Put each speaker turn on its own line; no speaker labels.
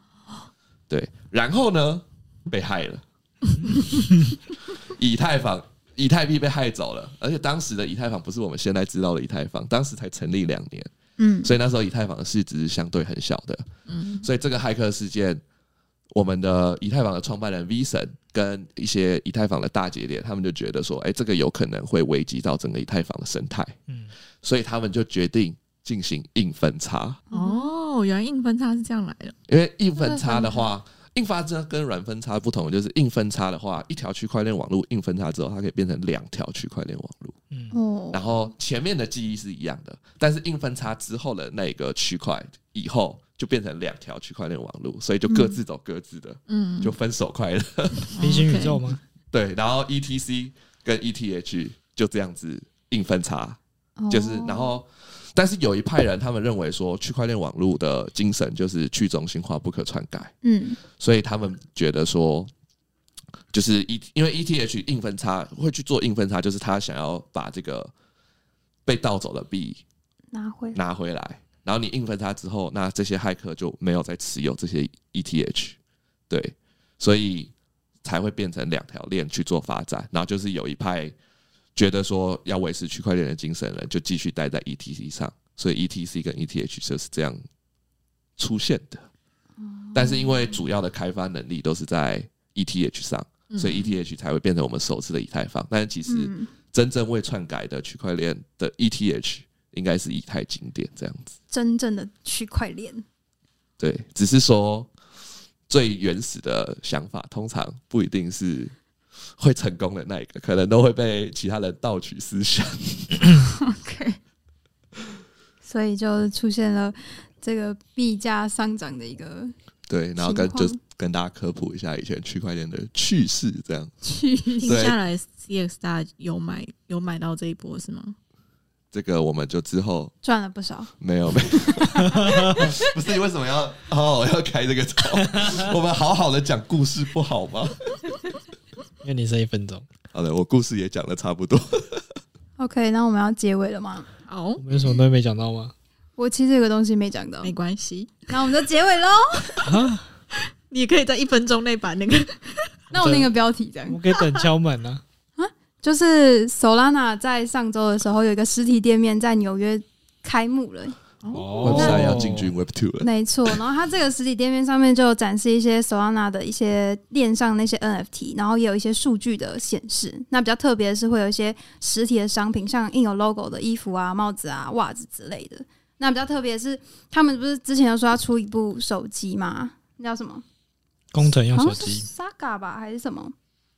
对，然后呢，被害了， 以太坊。以太币被害走了，而且当时的以太坊不是我们现在知道的以太坊，当时才成立两年，
嗯
所以那时候以太坊的市值是相对很小的，所以这个骇客事件，我们的以太坊的创办人 V 神跟一些以太坊的大节点，他们就觉得说，哎、这个有可能会危及到整个以太坊的生态，
嗯
所以他们就决定进行硬分叉，
哦，原来硬分叉是这样来的，
因为硬分叉的话。硬分叉跟软分叉不同，就是硬分叉的话，一条区块链网络硬分叉之后，它可以变成两条区块链网络。
嗯，
哦，
然后前面的记忆是一样的，但是硬分叉之后的那个区块以后就变成两条区块链网络，所以就各自走各自的，
嗯，
就分手快乐。
平行宇宙吗？
对，然后 ETC 跟 ETH 就这样子硬分叉，就是
哦
然后。但是有一派人，他们认为说区块链网络的精神就是去中心化、不可篡改，
嗯
所以他们觉得说，就是 E 因为 ETH 硬分叉会去做硬分叉，就是他想要把这个被盗走的币
拿回
拿回来，然后你硬分叉之后，那这些骇客就没有再持有这些 ETH，对，所以才会变成两条链去做发展。然后就是有一派觉得说要维持区块链的精神的人，就继续待在 ETC 上，所以 ETC 跟 ETH 就是这样出现的。但是因为主要的开发能力都是在 ETH 上，所以 ETH 才会变成我们首次的以太坊。但是其实、
嗯
真正未篡改的区块链的 ETH 应该是以太经典这样子。
真正的区块链，
对，只是说最原始的想法通常不一定是会成功的那一个，可能都会被其他人盗取思 想。
所以就出现了这个币价上涨的一个
对，然后跟
情
就
况
是跟大家科普一下以前区块链的趣事，这样
趋
停
对
下来，CX 大家有买有买到这一波是吗？
这个我们就之后
赚了不少。
没有没有， 不是你为什么要哦要开这个头？我们好好的讲故事不好吗？
因为你剩一分钟，
好的，我故事也讲的差不多。
OK，那我们要结尾了吗？
好
我，们有什么东西没讲到吗？
我其实有个东西没讲到
没，关系，
那我们就结尾喽。
你可以在一分钟内把那个
那我那个标题这样
我，们可以等敲门啊。
就是 Solana 在上周的时候有一个实体店面在纽约开幕了，
哦
Web 三要进军 Web Two 了，
没错。然后它这个实体店面上面就有展示一些 Solana 的一些链上那些 NFT，然后也有一些数据的显示。那比较特别的是会有一些实体的商品，像印有 logo 的衣服啊、帽子啊、袜子之类的。那比较特别的是，他们不是之前有说要出一部手机吗？那叫什么？
工程用
好
手
像是
机，
Saga 吧，还是什么？